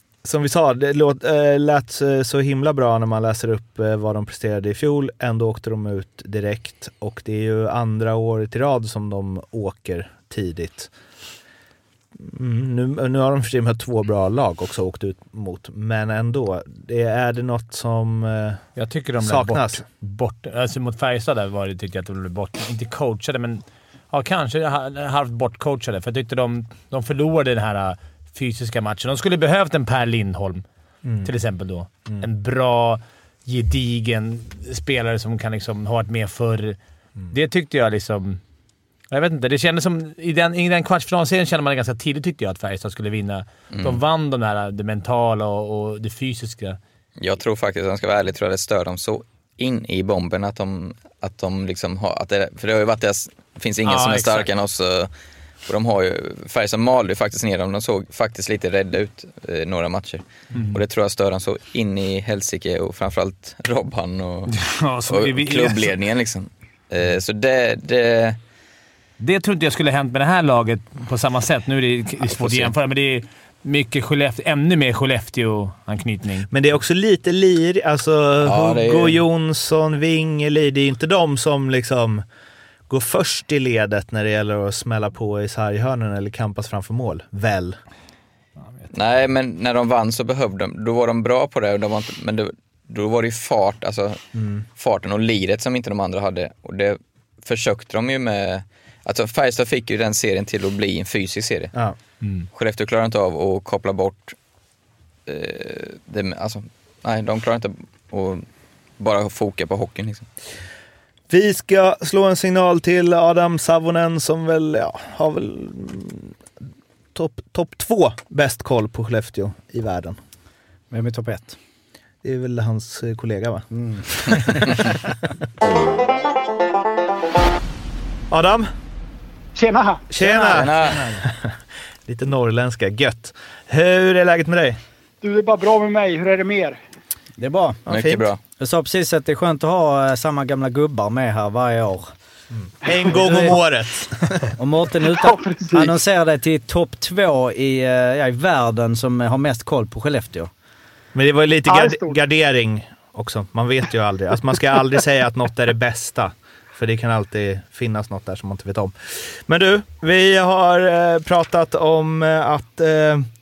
som vi sa, det låt, äh, lät eh, så himla bra när man läser upp eh, vad de presterade i fjol. Ändå åkte de ut direkt och det är ju andra året i rad som de åker tidigt. Mm, nu, nu har de för sig med två bra lag också åkt ut mot, men ändå. Det, är det något som... eh, Jag tycker de Saknas. bort, bort... Alltså mot Färjestad där var det, tyckte jag att de blev bort... Inte coachade, men... Ja, kanske ha- halvt bortcoachade. För jag tyckte de, de förlorade den här äh, fysiska matchen. De skulle behövt en Per Lindholm, till exempel då. En bra, gedigen spelare som kan liksom ha varit med förr. Det tyckte jag liksom... Jag vet inte. Det kändes som... I den, i den kvartsfinalserien kände man ganska tidigt, tyckte jag, att Färjestad skulle vinna. De vann de där, det mentala och, och det fysiska. Jag tror faktiskt, om jag ska vara ärlig, tror jag det stör dem så in i bomben att de, att de liksom har, att det, för det har ju varit deras, det finns ingen Ja, som är starkare än oss. Och de har ju, Färjestad malde ju faktiskt ner dem, de såg faktiskt lite rädda ut eh, några matcher. Mm. Och det tror jag stör dem så in i helsike och framförallt Robban och, Ja, så och klubbledningen liksom. Eh, så det, det, Det tror inte jag skulle ha hänt med det här laget på samma sätt. Nu är det svårt att jämföra, men det är mycket Skellefteå, ännu mer Skellefteå-anknytning. Men det är också lite lir, alltså Ja, det är- Hugo Jonsson, Wingeli, det är inte de som liksom går först i ledet när det gäller att smälla på i sarghörnen eller kampas framför mål. Väl? Nej, men när de vann så behövde de, då var de bra på det, och de var inte, men det, då var det ju fart, alltså farten och liret som inte de andra hade. Och det försökte de ju med, alltså Färjestad fick ju den serien till att bli en fysisk serie. Ja. Skellefteå klarar inte av att koppla bort, eh, det, alltså, nej de klarar inte att bara foka på hockeyn liksom. Vi ska slå en signal till Adam Savonen som väl ja, har väl mm, topp top två bäst koll på Skellefteå i världen. Vem är topp ett? Det är väl hans eh, kollega va? Adam, Tjena! tjena! Äh, Lite norrländska, gött. Hur är läget med dig? Du, det är bara bra med mig. Hur är det med er? Det är bra. Ja, mycket fint. bra. Jag sa precis att det är skönt att ha eh, samma gamla gubbar med här varje år. En gång om året. Och Mårten utan, dig till topp två i, eh, ja, i världen som har mest koll på Skellefteå. Men det var ju lite gard- gardering också. Man vet ju aldrig. Alltså man ska aldrig säga att något är det bästa. För det kan alltid finnas något där som man inte vet om. Men du, vi har eh, pratat om att